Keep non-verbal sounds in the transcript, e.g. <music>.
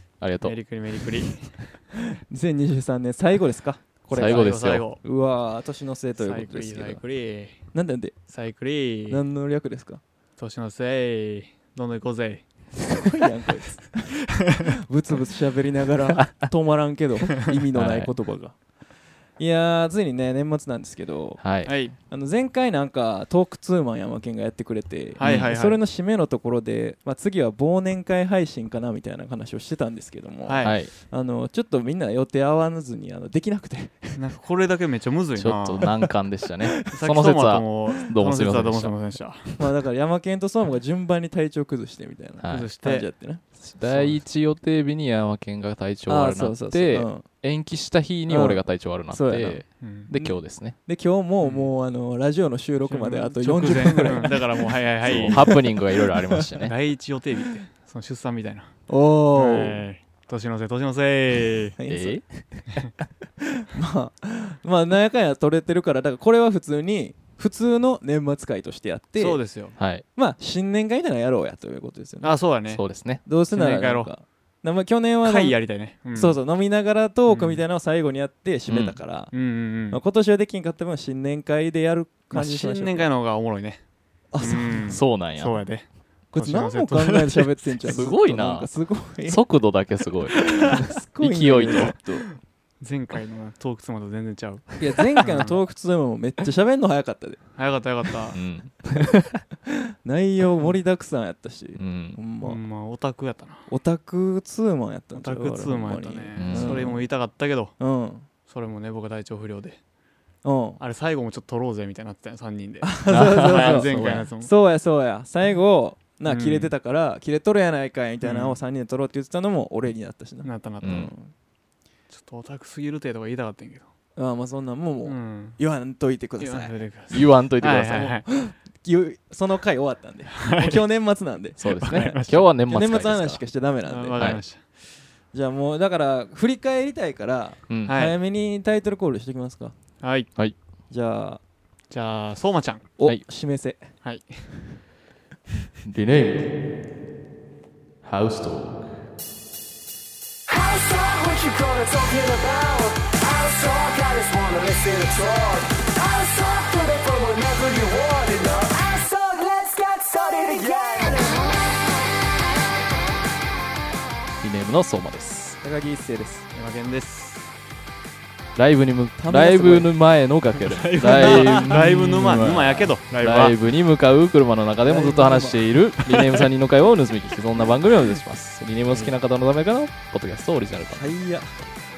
ありがとうメリクリメリクリう2023年最後ですかこれが最後ですよ最後うわー年のせいとい最う後ことですけサイどクリなんでなんでサイクリ何の略で <laughs> すか年のせいどんどん行こうぜすごいやんこいつぶつぶつ喋りなが <laughs> ら止まらんけど意味のない言葉が、い、やーついにね年末なんですけどはいはいあの前回なんかトークツーマン山県がやってくれて、はいはいはいそれの締めのところで、まあ、次は忘年会配信かなみたいな話をしてたんですけども、はいはいあのちょっとみんな予定合わずにあのできなくてなんかこれだけめっちゃむずいなちょっと難関でしたねさっそきのト説マトはもどうもすいませんどでうもしすいたませんでしたまあだから山県とソームが順番に体調崩してみたいなはいそし感じやてってね、第一予定日に山県が体調ああ悪ーくなそっうてそうそう、うん延期した日に俺が体調悪くなって、うんそうやなうんで今日ですね、で今日ももうあのラジオの収録まであと直前40分ぐらいうんだからも <laughs> うはいはいはそいうハプニングがいろいろありまして <laughs> ね第一予定日ってその出産みたいなおお、えー年のせい年のせいはえいーまあまあ何やかんや取れてるからだからこれは普通に普通の年末会としてやってそうですよはい、まあ新年会みたいなのやろうやということですよねあそうだねそうですねどうせなら新年会やろなうんかなまあ去年は飲み会やりたいねそううそう飲みながらトークみたいなのを最後にやって締めたから、んうんうんうまあ、ん今年はできんかった分新年会でやるま感あじにしまし新ょう年会の方がおもろいねあそう、んそうなんやそうやでこいつ何も考えて喋ってんじゃんすごいなずっとんかすごい速度だけすごいすごいね勢いとずっと前回のトークツマと全然ちゃういや前回のトークツーマンもめっちゃ喋んの早かったで早かった早かっうん、内容盛りだくさんやったしう、ほん、んたま、ほんまオタクやったなオタクツーマンやったオんちゃタうクツーマンやった俺ねうんそれも言いたかったけどほんまにそれもね僕は体調不良でうんうんあれ最後もちょっと撮ろうぜみたいになってたよ3人で <laughs> そうそうそう前回のやつもそうやそうや最後なうん切れてたから切れとるやないかいみたいなのを3人で撮ろうって言ってたのも俺になったしな、なったなったうちょんっとオタクすぎるてとか言いたかったんやけどああまあそんなんもうもううん言わんといてくだ言わさないいでください言わんといてください、はいはいはい言うその回終わったんでもう今日年末なんでそうですわかねり今まし日たは年末今日年末会ですかの話しかしちゃダメなんでわかりましじゃあもうだから振り返りたいからうんはい早めにタイトルコールしておきますかたはいじゃあじゃあ相馬ちゃんおはい示せはいリネームハウストーク I saw what you gonna talking about. I saw guys wanna listen to talk. I saw put up for whenever you want it. I saw let's get started again. リネームの相馬です高木一生です山健ですライブにむためがすごいライブの前の楽屋でもライブライブ沼沼やけどライブライはブに向かう車の中でもずっと話しているリネーム3人の会話を盗み聞きそんな番組をお届けしますリネームを好きな方のためからのポッドキャストオリジナル版はいや